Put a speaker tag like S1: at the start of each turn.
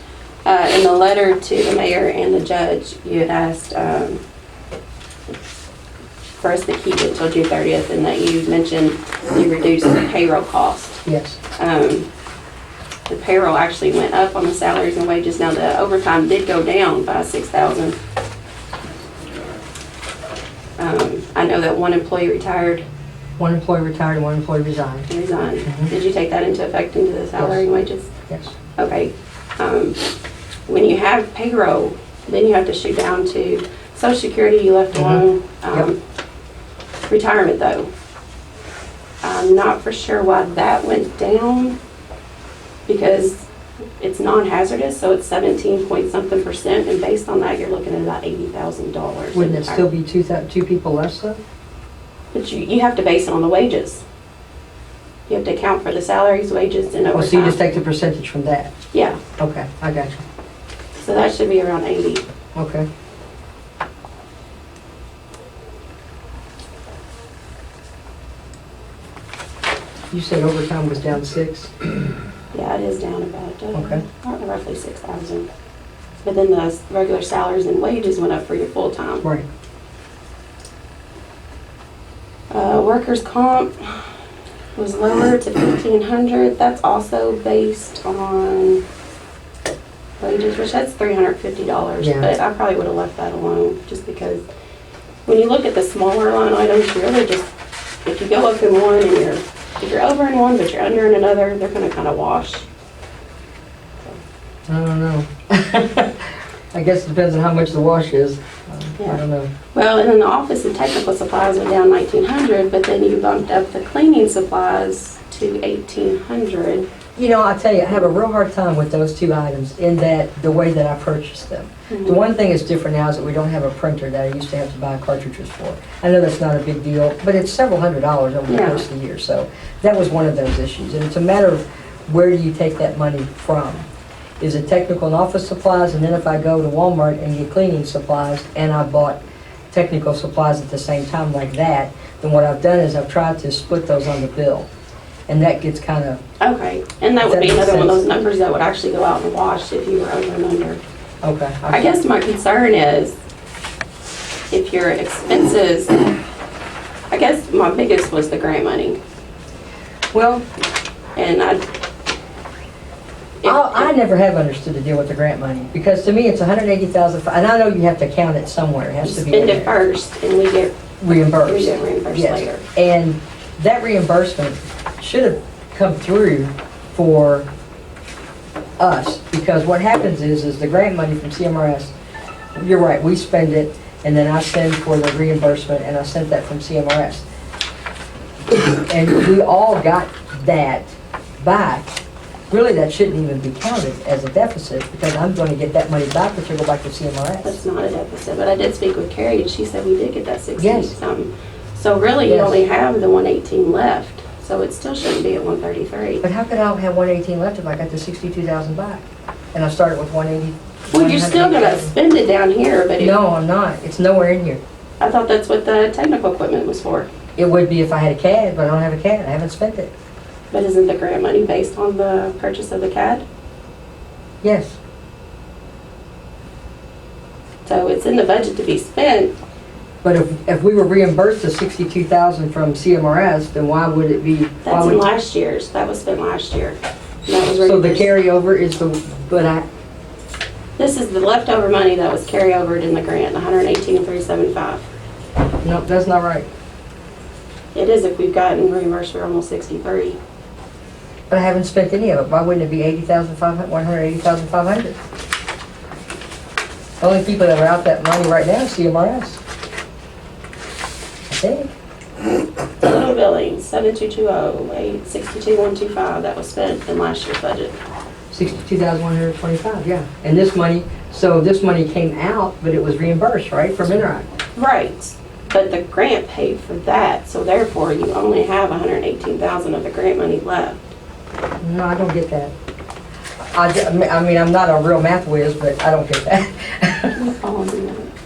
S1: Uh, in the letter to the mayor and the judge, you had asked, um, for us to keep it till June thirtieth and that you mentioned you reduced the payroll cost.
S2: Yes.
S1: Um, the payroll actually went up on the salaries and wages. Now the overtime did go down by six thousand. Um, I know that one employee retired
S2: One employee retired and one employee resigned.
S1: and resigned. Did you take that into effect into the salary and wages?
S2: Yes.
S1: Okay. Um, when you have payroll, then you have to shoot down to social security, you left
S2: Mhm.
S1: alone.
S2: Yep.
S1: Um, Retirement though, I'm not for sure why that went down because it's non-hazardous, so it's seventeen point something percent and based on that, you're looking at about eighty thousand dollars.
S2: Wouldn't it still be two, thou- two people less though?
S1: But you, you have to base it on the wages. You have to account for the salaries, wages and
S2: Oh, so you just
S1: overtime.
S2: take the percentage from that?
S1: Yeah,
S2: Okay, I got you.
S1: so that should be around eighty.
S2: Okay. You said overtime was down six?
S1: Yeah, it is down about, uh,
S2: Okay.
S1: I don't know, roughly six thousand. But then the s- regular salaries and wages went up for your full-time.
S2: Right.
S1: Uh, workers' comp was lower to fifteen hundred, that's also based on wages, which that's three hundred fifty dollars.
S2: Yeah.
S1: But I probably would have left that alone, just because when you look at the smaller line items, you're really just, if you go up in one and you're, if you're over in one but you're under in another, they're gonna kind of wash.
S2: I don't know. I guess it depends on how much the wash is. Uh, I
S1: Yeah.
S2: don't know.
S1: Well, and then the office and technical supplies were down nineteen hundred, but then you bumped up the cleaning supplies to eighteen hundred.
S2: You know, I tell you, I have a real hard time with those two items in that, the way that I purchased them. The one thing that's different now is that we don't have a printer that I used to have to buy cartridges for. I know that's not a big deal, but it's several hundred dollars over the
S1: Yeah.
S2: course of the year, so that was one of those issues. And it's a matter of where do you take that money from? Is it technical and office supplies, and then if I go to Walmart and get cleaning supplies, and I bought technical supplies at the same time like that, then what I've done is I've tried to split those on the bill. And that gets kind of,
S1: Okay, and that would be
S2: Does that make
S1: another one of those
S2: sense?
S1: numbers that would actually go out in the wash if you were over and under.
S2: okay.
S1: I guess my concern is if your expenses, I guess my biggest was the grant money,
S2: Well,
S1: and I.
S2: Oh, I, I never have understood the deal with the grant money, because to me, it's $180,000, and I know you have to count it somewhere, it has to be in
S1: Spend it
S2: there.
S1: first, and we get, we
S2: reimbursed.
S1: get reimbursed
S2: Yes.
S1: later.
S2: And that reimbursement should have come through for us, because what happens is, is the grant money from CMRS, you're right, we spend it, and then I send for the reimbursement, and I sent that from CMRS. And we all got that back. Really, that shouldn't even be counted as a deficit, because I'm gonna get that money back, which will go back to CMRS.
S1: That's not a deficit, but I did speak with Carrie, and she said we did get that sixteen
S2: Yes.
S1: something. So really, you
S2: Yes.
S1: only have the one eighteen left, so it still shouldn't be at one thirty-three.
S2: But how could I have one eighteen left if I got the sixty-two thousand back? And I started with one eighty?
S1: Well, you're still gonna spend it down here, but it-
S2: No, I'm not. It's nowhere in here.
S1: I thought that's what the technical equipment was for.
S2: It would be if I had a CAD, but I don't have a CAD. I haven't spent it.
S1: But isn't the grant money based on the purchase of the CAD?
S2: Yes.
S1: So it's in the budget to be spent,
S2: But if, if we were reimbursed the sixty-two thousand from CMRS, then why would it be? why
S1: that's in
S2: would-
S1: last year's, that was spent last year. And that was
S2: So the
S1: reimbursed.
S2: carryover is the, but I,
S1: This is the leftover money that was carryover in the grant, hundred and eighteen, three seven five.
S2: no, that's not right.
S1: It is if we've gotten reimbursed for almost sixty-three.
S2: But I haven't spent any of it. Why wouldn't it be eighty thousand five hundred, one hundred eighty thousand five hundred? The only people that are out that money right now is CMRS. I think.
S1: Total billing, seven two two oh, eight sixty-two one two five, that was spent in last year's budget.
S2: 62,125, yeah. And this money, so this money came out, but it was reimbursed, right, from Enron?
S1: Right, but the grant paid for that, so therefore you only have a hundred and eighteen thousand of the grant money left.
S2: No, I don't get that. I, d- I mean, I'm not a real math whiz, but I don't get that.
S1: Oh, no.